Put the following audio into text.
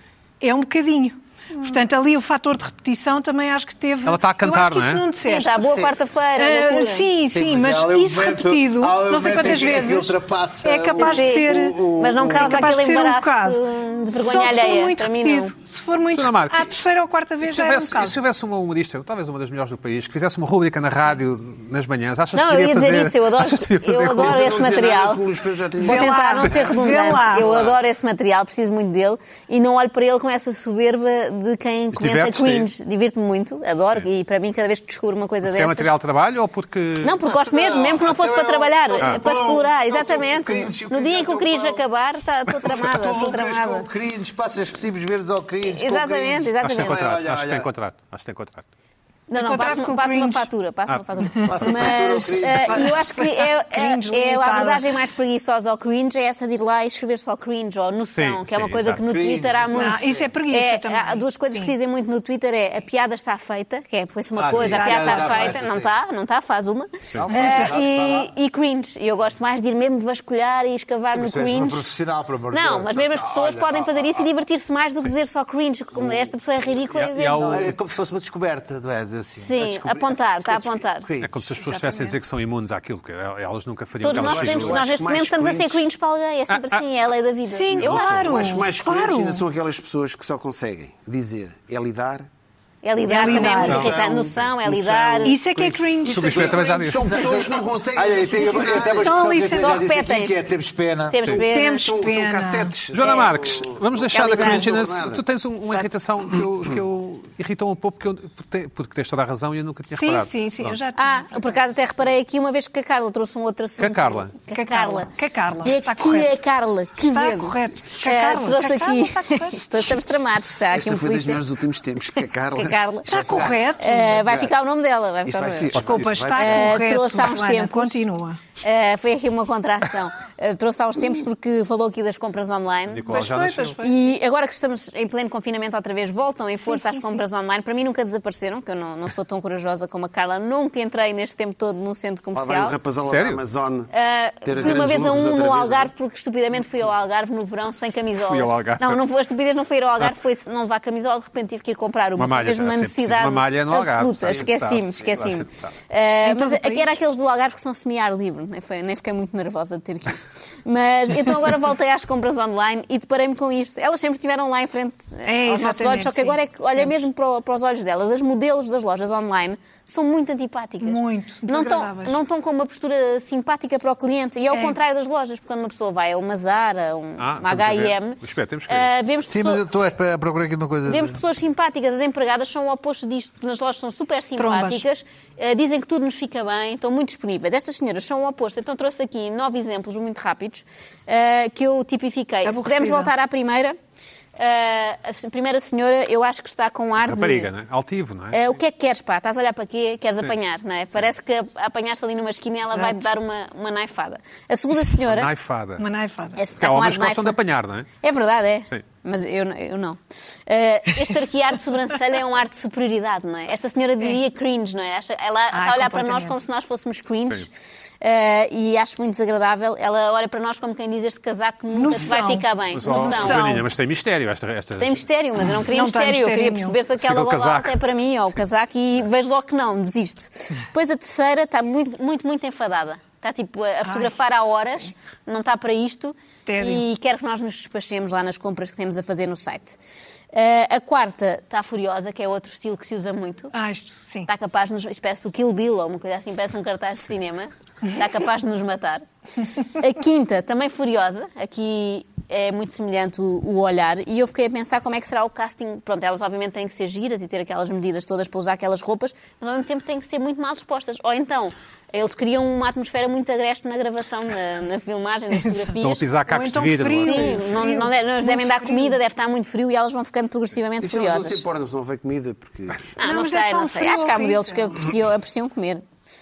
é um bocadinho. Portanto, ali o fator de repetição também acho que teve. Ela está a cantar, eu acho que isso não é? não Sim, É, disseste. está boa quarta-feira. Ah, loucura. sim, sim, mas há ali um isso momento- repetido, há ali um não sei momento em quantas que- em que vezes, ultrapassa é capaz o- de ser. o- o- Mas não o- causa capaz de ser aquele um embaraço bocado. de Só vergonha se alheia. for muito Para mim, não. repetido. Se for muito Joana Marques, à terceira ou quarta vez Se já é um houvesse, bocado. e se houvesse uma humorista, talvez uma das melhores do país, que fizesse uma rubrica na rádio nas manhãs, achas Não, que eu iria ia dizer fazer- isso, eu adoro, achas que iria eu fazer adoro rubrica? esse Não dizer nada material. que o Luís Pedro já tinha Vou dito. tentar Vê não lá. ser Vê lá. redundante. Eu adoro esse material, preciso muito dele e não olho para ele com essa soberba de quem comenta divertes-te? cringe. Divirto-me muito, adoro e para mim, cada vez que descubro uma coisa É dessas. material de trabalho ou porque. Não, porque gosto mesmo, mesmo que não fosse para trabalhar, Ah. é para explorar, Então, um exatamente. cringe, o No dia em que o cringe é cringe teu pau. acabar, tá- estou tramada, Tu Então, estou lucras com tramada. o cringe, passas recibos verdes ao cringe. com o cringe. Exatamente, Acho que tem exatamente. contrato. Olha, acho que tem olha. contrato. Acho que tem contrato. Não, não, Contrato passa, com o passa uma cringe. fatura, passa uma fatura. Passa uma Mas Ah. fatura ao eh, eu acho que é, é- Cringe é a limitada. abordagem mais preguiçosa ao cringe, é essa de ir lá e escrever só cringe ou noção, Sim, que é uma sim, coisa exato. que no Cringe, Twitter há sim. muito. Ah, isso é preguiça também. Há duas coisas Sim. que se dizem muito no Twitter é a piada está feita, que é põe-se uma Ah, coisa, sim, a piada a piada está está feita, feita, não sim. está, não está, faz uma. Ah, Eh, sim, está e, e cringe. E eu gosto mais de ir mesmo vasculhar e escavar no Tu és uma cringe. profissional, por amor de Deus. Não, mas mesmo as pessoas Olha, podem ah, fazer ah, isso e divertir-se mais do que dizer só cringe. como Esta pessoa é ridícula E há- em e vez há de. o- É como se fosse uma descoberta, não é? Assim, Sim, a descobrir- apontar, está a apontar. Cringe. É como se as pessoas estivessem a dizer que são imunes àquilo, que elas nunca fariam Todos nós aquelas temos, figuras. nós neste mais momento estamos a ser cringe- cringe para alguém, é sempre Ah, ah. assim, é a lei da vida. Sim, eu Eu claro. acho. acho que mais claro. curiosas ainda são aquelas pessoas que só conseguem dizer é lidar É lidar É também, é lidar. muito importante. Noção, é lidar. Isso é que é cringe. Sobre isto, também já disse. São pessoas que não conseguem. Ai, eu tenho, eu tenho uma Então, expressão que isso é- eu Só já disse aqui, repetem. que é temos pena. Temos pena. Temos São, são pena. cassetes. Joana É, Marques, vamos deixar é a lidar Cristina. sobre nada. Tu tens um- uma irritação que eu, que eu irritou um pouco, porque, eu- porque- porque tens toda a razão e eu nunca tinha Sim, reparado. sim, sim, eu já tinha. Ah, por acaso até reparei aqui uma vez que a Carla trouxe um outro assunto. Que a Carla? Que a Carla. Que a Carla. E Está aqui é a correto. Carla. Que Está dedo. correto. Que a Eh, Carla. Trouxe Que a Carla aqui. está correto. Estou- Estamos tramados. Está aqui Esta um foi das polícia. melhores últimos tempos que a Carla. Que a Carla. Está correto. Eh, vai ficar o nome dela. Vai Isto ficar o vai nome fixe. dela. Desculpa, Isto está vai- Eh, correto. trouxe há uns Joana, tempos. Continua. Eh, foi aqui uma contração. Eh, trouxe há uns tempos porque falou aqui das compras online. Nicolau já Pois foi, nasceu. pois foi. E agora que estamos em pleno confinamento outra vez, voltam em força às compras online. Para mim nunca desapareceram, que eu não, não sou tão corajosa como a Carla. Nunca entrei neste tempo todo no centro Lá vai o comercial. rapazola da Sério? Amazon. Ah, ter fui uma grandes vez a lucros um outra no vez. Algarve, porque estupidamente fui ao Algarve no verão sem camisolas. é? Fui ao Algarve. Ah. Não, não foi, a estupidez não foi ir ao Algarve, foi não levar camisola, de repente tive que ir comprar Uma uma. malha, foi mesmo já uma sempre preciso de necessidade uma malha no Algarve, absoluta. sim, Esqueci-me, sabe, sim, esqueci-me. claro, sabe. Eh, Em todo mas o aqui país. era aqueles do Algarve que são semi-ar livre, nem, foi- nem fiquei muito nervosa de ter que ir. Mas então agora voltei às compras online e deparei-me com isto. Elas sempre estiveram lá em frente eh, É, aos nossos exatamente, olhos, só que sim. agora é que olha mesmo para, o- para os olhos delas. As modelos das lojas online são muito antipáticas. Muito, Não estão, desagradáveis. não estão com uma postura simpática para o cliente. E ao É. contrário das lojas, porque quando uma pessoa vai a uma Zara, um, Ah, estamos uma a ver. H&M, Espera, temos que ah, vemos, Sim, mas pessoas, eu estou a esperar- a procurar aqui uma coisa. vemos pessoas simpáticas. As empregadas são o oposto disto. porque Nas lojas são super simpáticas, ah, dizem que tudo nos fica bem, estão muito disponíveis. Estas senhoras são o oposto. Então trouxe aqui nove exemplos um muito rápidos ah, que eu tipifiquei. Se Aborrecida. pudermos voltar à primeira, ah, a se- primeira senhora eu acho que está com ar Rapariga, de... não é? Altivo, não é? Ah, o que é que queres, pá? Estás a olhar para quê? Queres apanhar, não é? Parece que a- apanhaste ali numa esquina e ela Exato. vai-te dar uma, uma naifada. A segunda senhora. Naifada. Uma naifada. Esta Porque está há Tá com ar homens de que gostam de naifa. apanhar, não é? É verdade, é. Sim. Mas eu, eu não. Eh, este aqui, ar de sobrancelha, é um ar de superioridade, não é? Esta senhora diria cringe, não é? Acha- Ela está a olhar para nós completamente. como se nós fôssemos cringe eh, e acho muito desagradável. Ela olha para nós como quem diz este casaco nunca te vai Noção. ficar bem. Mas, ó, Noção. Joaninha, mas tem mistério esta. esta... Tem mistério, mas eu não queria Não tem mistério. Eu queria mistério perceber se Sim, aquela aquele bola casaco. alta é para mim ou o casaco e vejo logo que não, desisto. Depois a terceira está muito, muito, muito enfadada. Está tipo a a fotografar há horas, não está para isto Tédio. e quer que nós nos despachemos lá nas compras que temos a fazer no site. Eh, a quarta está furiosa, que é outro estilo que se usa muito. Ah, isto, sim. Está capaz de nos. Isto parece o Kill Bill ou uma coisa assim, parece um cartaz de cinema. Está capaz de nos matar. A quinta, também furiosa, aqui é muito semelhante o, o olhar, e eu fiquei a pensar como é que será o casting. Pronto, elas obviamente têm que ser giras e ter aquelas medidas todas para usar aquelas roupas, mas ao mesmo tempo têm que ser muito mal dispostas. Ou então. Eles criam uma atmosfera muito agreste na gravação, na, na filmagem, nas Estão a fotografias. pisar cacos então de vidro. frio. assim. Sim, Frio, não, não, é- de- não lhes muito devem dar frio. comida, deve estar muito frio e elas vão ficando progressivamente E se eles não furiosas. se importam, se não vem comida, porque. Ah, não, Não, mas sei, é tão não sei. frio Acho que há horrível. modelos que apreciam, apreciam comer.